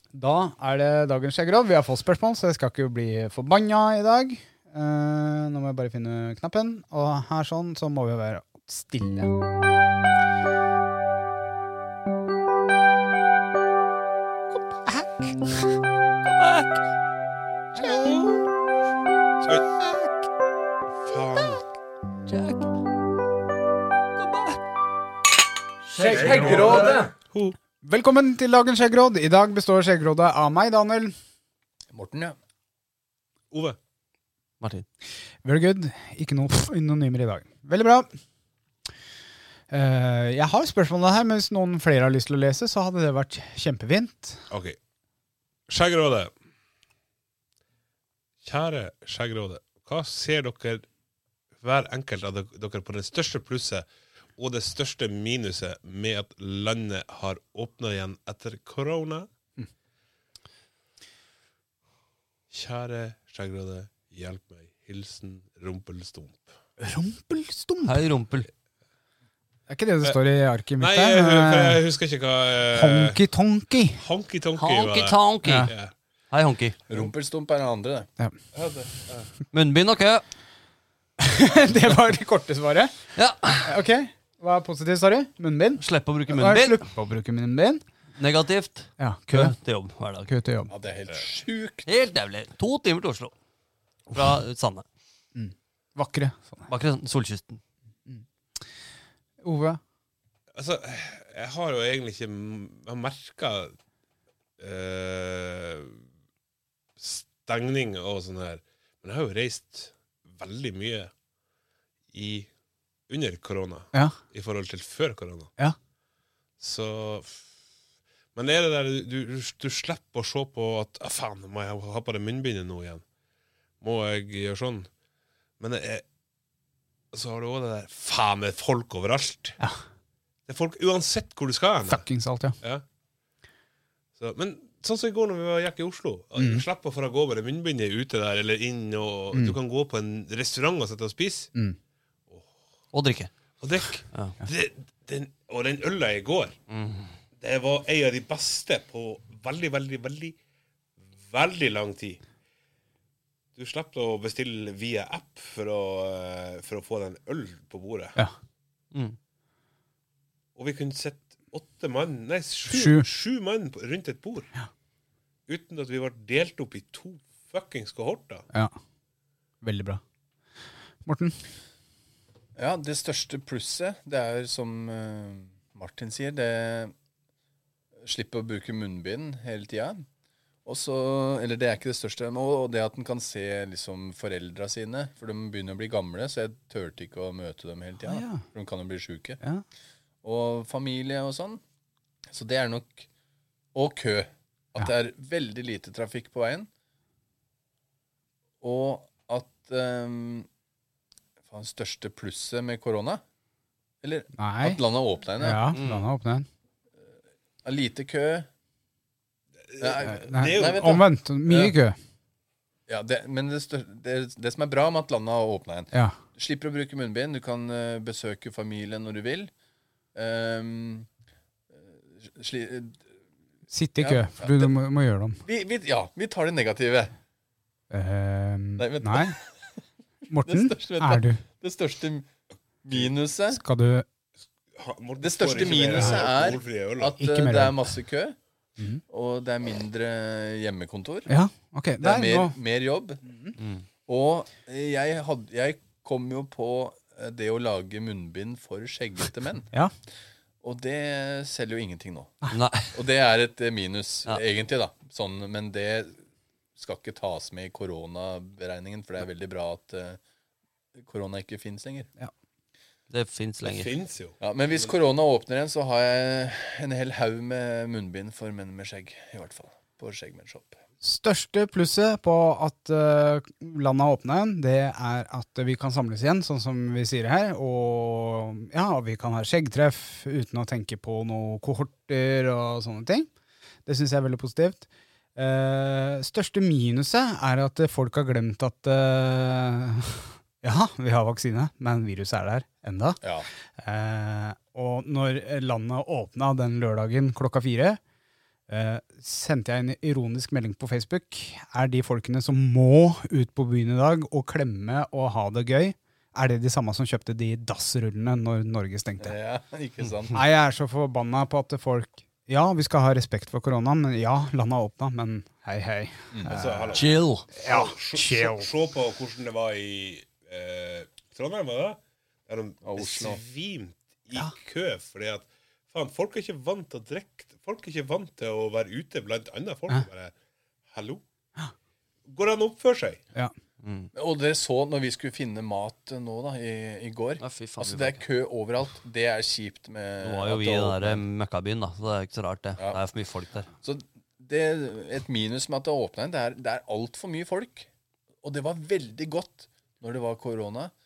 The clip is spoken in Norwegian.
Da er det dagens skjeggeråd. Vi har fått spørsmål, så jeg skal ikke bli forbanna i dag. Eh, nå må jeg bare finne knappen, og her sånn så må vi være stille. Faen. Velkommen til dagens skjeggeråd. I dag består skjeggerådet av meg, Daniel. Morten, ja. Ove. Martin. Very good. Ikke noe anonymer i dag. Veldig bra. Eh, jeg har spørsmålene her, men hvis noen flere har lyst til å lese, så hadde det vært kjempefint. Ok. Skjeggrådet. Kjære Skjeggrådet. Hva ser dere, hver enkelt av dere- dere, på det største plusset og det største minuset med at landet har åpna igjen etter korona? Kjære Skjeggrådet, hjelp meg. Hilsen Rumpelstump. Rumpelstump. Hei, rumpel. Det er ikke det det står i arket mitt Eh, Nei, jeg, der. jeg husker ikke hva eh, Honky-tonky. Honky-tonky var Honky det. tonky. Ja. Hei, honky. Rumpelstump er den andre, det. Munnbind og kø. Det var det korte svaret. Ja. Ok, Hva er positivt, sa du? Munnbind? Slippe å bruke Hva er munnbind. Slutt på å bruke munnbind. Negativt. Ja, Kø til jobb hver dag. Kø til jobb. Ja, det er helt sjukt. Helt jævlig. To timer til Oslo. Fra Sande. Vakre. Sånn. Akkurat solkysten. Ove? Altså, jeg har jo egentlig ikke m- Jeg merka stengning og sånn her. Men jeg har jo reist veldig mye i under korona Ja. i forhold til før korona. Ja. Så Men det er det der du, du, du slipper å se på at ah, 'faen, må jeg ha på det munnbindet nå igjen'? Må jeg gjøre sånn? Men det er, så har du òg det der 'faen, det er folk overalt'. Ja. Det er folk uansett hvor du skal hen. Fuckings alt, ja. Ja. Så, men sånn som i går når vi var- gikk i Oslo at Mm. Du slipper for å gå med det munnbindet ute der eller inn, og du kan gå på en restaurant og sitte og spise Mm. Og drikke. og drikke. Ja. Det, den, og den øla i går, det var en av de beste på veldig, veldig, veldig, veldig lang tid. Du slipper å bestille via app for å, eh, for å få den øl på bordet. Ja. Mm. og vi kunne sett åtte mann, nei, sju, Sju. sju mann på- rundt et bord. Uten at vi var delt opp i to fuckings kohorter. Ja. Veldig bra. Morten? Ja, det største plusset, det er som eh, Martin sier, det slipper å bruke munnbind hele tida. Og så, eller det er ikke det største, men- og og det at en kan se liksom foreldra sine, for de begynner å bli gamle, så jeg turte ikke å møte dem hele tida. Ah, ja. For de kan jo bli sjuke. Ja. Og familie og sånn. Så det er nok Og kø. At det er veldig lite trafikk på veien. Og at um, Faen, største plusset med korona? Eller Nei. at landet Mm. åpna igjen? Ja. Ja, landet er åpnet igjen. Er Lite kø. Nei, Eh, Nei, Det er jo- nei, vet du. Omvendt. Mye Ja. kø. ja, det, men det, stør, det, det som er bra med at landet har åpna igjen Ja. Du slipper å bruke munnbind. Du kan eh, besøke familien når du vil. Um, sli, Sitte i Ja, kø, for du, du må, må gjøre det om. vi, vi, ja, vi tar det negative. Ehm, Nei, vent. nei. Morten, Det største, vent da. er du Det største minuset Skal du Ha- Morten Det får største ikke mer minuset er alkoholfrie øl, da. at Ikke Mhm. eh, mer det øl. er masse kø, og det er mindre hjemmekontor. Ja, OK. Det Der, er nå. mer, mer jobb. Mhm. Og eh, jeg, hadde, jeg kom jo på eh, det å lage munnbind for skjeggete menn. Ja. Og det selger jo ingenting nå. Nei. Og det er et eh, minus, Ja. egentlig, da. Sånn, men det skal ikke tas med i koronaberegningen, for det er veldig bra at eh, korona ikke fins lenger. Det fins Det lenger. fins jo. Ja, Men hvis korona åpner igjen, så har jeg en hel haug med munnbind for menn med skjegg. I hvert fall. På Skjeggmennshop. Største plusset på at eh, landet har åpna igjen, det er at vi kan samles igjen, sånn som vi sier her. Og ja, vi kan ha skjeggtreff uten å tenke på noen kohorter og sånne ting. Det syns jeg er veldig positivt. Eh, største minuset er at eh, folk har glemt at eh, Ja, vi har vaksine, men viruset er der enda. Ja. Eh, og når landet åpna den lørdagen klokka fire, eh, sendte jeg en ironisk melding på Facebook. Er de folkene som må ut på byen i dag og klemme og ha det gøy, er det de samme som kjøpte de dassrullene når Norge stengte? ja, ikke sant? Nei, jeg er så forbanna på at folk Ja, vi skal ha respekt for koronaen, men ja, landet har åpna, men hei, hei. Altså, hallo. Chill. Ja, se, se, se på hvordan det var i eh, Trondheim, var det? Der de Og Oslo. besvimte i kø fordi at faen, folk er ikke vant til å drikke. Folk er ikke vant til å være ute blant andre folk. og Bare, Hallo? Går det an å oppføre seg? Ja. Og dere så når vi skulle finne mat nå da, i, i går. Ja, fy faen, vi altså, det var er kø overalt. Det er kjipt med Nå var jo at vi det i den åpner. der eh, møkkabyen, da, så det er ikke så rart, det. Det er for mye folk der. Så det, et minus med at det åpna igjen, det er, det er altfor mye folk. Og det var veldig godt når det var korona,